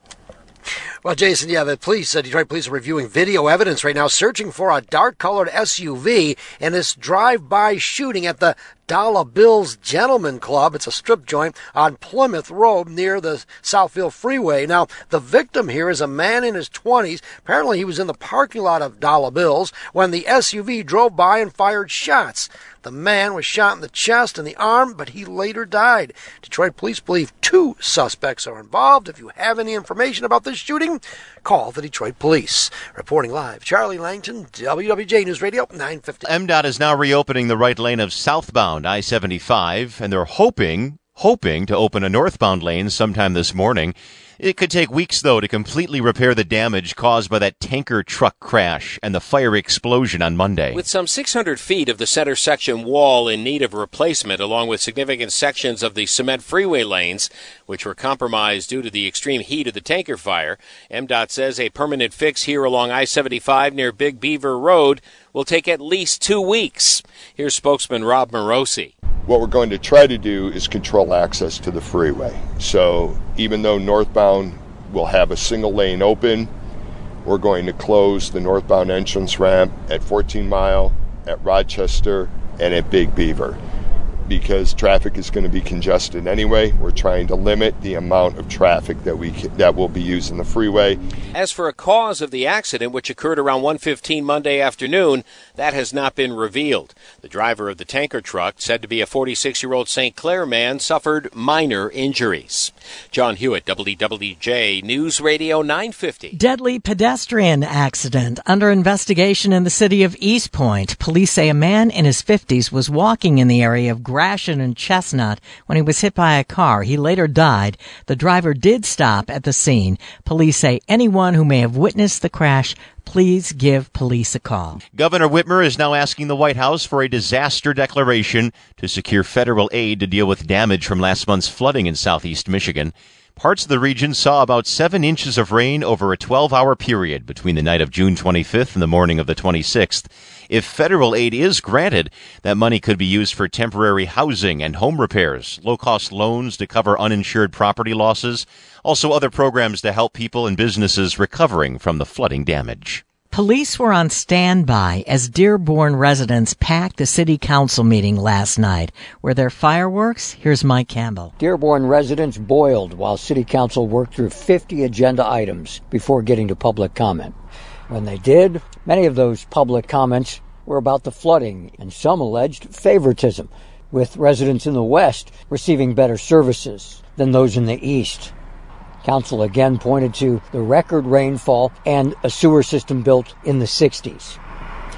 Well, Jason, yeah, the police, uh, Detroit police are reviewing video evidence right now, searching for a dark colored SUV in this drive-by shooting at the Dollar Bills Gentleman Club. It's a strip joint on Plymouth Road near the Southfield Freeway. Now, the victim here is a man in his 20s. Apparently, he was in the parking lot of Dollar Bills when the SUV drove by and fired shots. The man was shot in the chest and the arm, but he later died. Detroit police believe two suspects are involved. If you have any information about this shooting, call the Detroit police. Reporting live, Charlie Langton, WWJ News Radio 950. MDOT is now reopening the right lane of southbound I 75, and they're hoping, hoping to open a northbound lane sometime this morning. It could take weeks, though, to completely repair the damage caused by that tanker truck crash and the fire explosion on Monday. With some 600 feet of the center section wall in need of replacement, along with significant sections of the cement freeway lanes, which were compromised due to the extreme heat of the tanker fire, MDOT says a permanent fix here along I 75 near Big Beaver Road will take at least two weeks. Here's spokesman Rob Morosi. What we're going to try to do is control access to the freeway. So even though northbound will have a single lane open, we're going to close the northbound entrance ramp at 14 Mile, at Rochester, and at Big Beaver because traffic is going to be congested anyway. We're trying to limit the amount of traffic that we that will be using the freeway. As for a cause of the accident, which occurred around 1:15 Monday afternoon, that has not been revealed. The driver of the tanker truck, said to be a 46-year-old St. Clair man, suffered minor injuries. John Hewitt, WWJ News Radio 950. Deadly pedestrian accident under investigation in the city of Eastpointe. Police say a man in his 50s was walking in the area of Gratiot and Chestnut when he was hit by a car. He later died. The driver did stop at the scene. Police say anyone who may have witnessed the crash please give police a call. Governor Whitmer is now asking the White House for a disaster declaration to secure federal aid to deal with damage from last month's flooding in southeast Michigan. Parts of the region saw about seven inches of rain over a 12 hour period between the night of June 25th and the morning of the 26th. If federal aid is granted, that money could be used for temporary housing and home repairs, low cost loans to cover uninsured property losses, also other programs to help people and businesses recovering from the flooding damage. Police were on standby as Dearborn residents packed the city council meeting last night. Were there fireworks? Here's Mike Campbell. Dearborn residents boiled while city council worked through 50 agenda items before getting to public comment. When they did, many of those public comments were about the flooding and some alleged favoritism, with residents in the west receiving better services than those in the east. Council again pointed to the record rainfall and a sewer system built in the 60s.